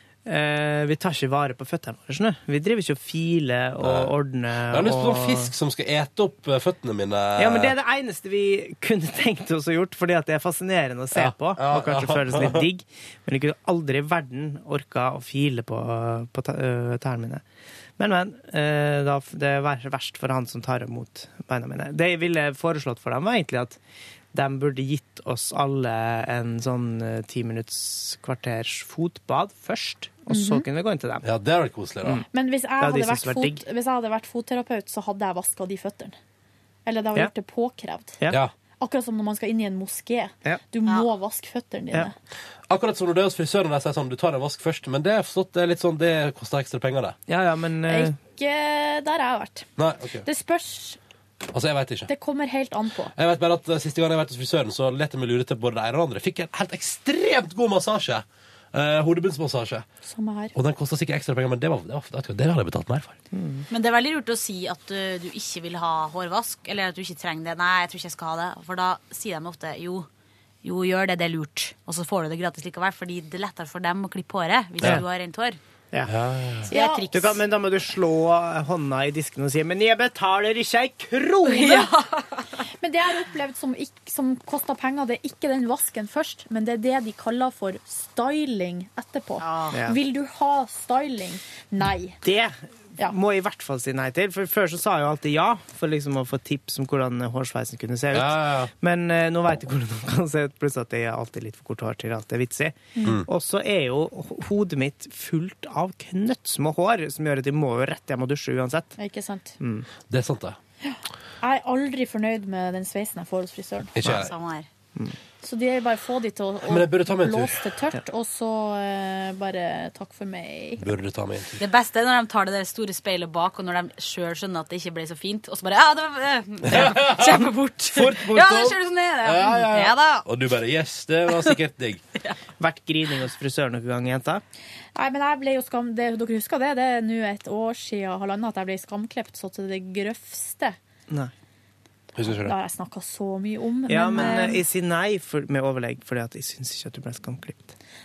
Eh, vi tar ikke vare på føttene våre. skjønner du. Vi driver ikke og filer og ordner. Jeg har lyst på og... sånn fisk som skal ete opp eh, føttene mine. Ja, men Det er det eneste vi kunne tenkt oss å gjort, fordi at det er fascinerende å se Ja, på. ja, Og kanskje ja. føles litt digg, men jeg kunne aldri i verden orka å file på, på ta- øh, tærne mine. Men, men. eh, da- Det er ver- verst for han som tar imot beina mine. Det jeg ville foreslått for dem, var egentlig at de burde gitt oss alle en sånn eh, ti minutts kvarters fotbad først, og så Mhm. kunne vi gå inn til dem. Ja, det hadde vært koselig, da. Men hvis Det jeg, er de hadde som vært synes det var fot, hvis jeg hadde vært fotterapeut, så hadde jeg vaska de føttene. Eller det hadde Ja. gjort det påkrevd. Ja. Akkurat som når man skal inn i en moské. Ja. Du må vaske føttene dine. Akkurat som når du er hos frisøren og de sier sånn, du tar en vask først, men det er forstått, det er litt sånn, det koster ekstra penger, det. Ja, ja, men eh, Ikke der jeg har vært. Nei, ok. Det spørs. Altså, jeg vet ikke. Det kommer helt an på. Jeg vet bare at eh, Siste gang jeg var hos frisøren, så lette jeg meg lure til både det ene og det andre. Fikk en helt ekstremt god massasje. Eh, Hodebunnsmassasje. Samme her. Og den kosta sikkert ekstra penger, men det, var, det, var, det, vet du hva, det hadde jeg betalt mer for. Men det er veldig lurt å si at ø, du ikke vil ha hårvask, eller at du ikke trenger det. Nei, jeg tror ikke jeg skal ha det. For da sier de ofte jo, jo gjør det, det er lurt. Og så får du det gratis likevel, fordi det er lettere for dem å klippe håret hvis Ja. du har rent hår. Ja. Så det er et triks. Du kan, men da må du slå hånda i disken og si 'men jeg betaler ikke ei krone'! Men det jeg har opplevd som, ikk- som koster penger, det er ikke den vasken først, men det er det de kaller for styling etterpå. Ja. Vil du ha styling? Nei. Det må jeg i hvert fall si nei til. For Før så sa jeg jo alltid ja, for liksom å få tips om hvordan hårsveisen kunne se ut. Men eh, nå veit jeg hvordan den kan se ut, pluss at jeg har alltid litt for kort hår til at det er vits i. Mm. Og så er jo ho- hodet mitt fullt av knøttsmå hår, som gjør at jeg må jo rett hjem og dusje uansett. Ikke sant? Mm. Det er sant, det. Jeg er aldri fornøyd med den sveisen jeg får hos frisøren. Ikke jeg. Samme her. Så det er bare å få de til å, å Men jeg burde ta meg en tur. blåse det tørt, og så eh, bare takk for meg. Burde ta meg en tur. Det beste er når de tar det der store speilet bak, og når de sjøl skjønner at det ikke ble så fint, og så bare Ja, det var eh, Kjempe bort. Fort bort, Ja, det opp. ser du sånn ned. Ja, ja, ja. ja da. Og du bare Yes, det var sikkert digg. Vært grining hos frisøren noen gang, jenta? Nei, men jeg ble jo skam... Det, dere husker det? Det er nå et år siden halvannet at jeg ble skamklipt så til det grøvste. Nei. Husker Det har jeg snakka så mye om. Ja, men eh, eh, jeg sier nei for, med overlegg, fordi at jeg syns ikke at du ble skamklipt.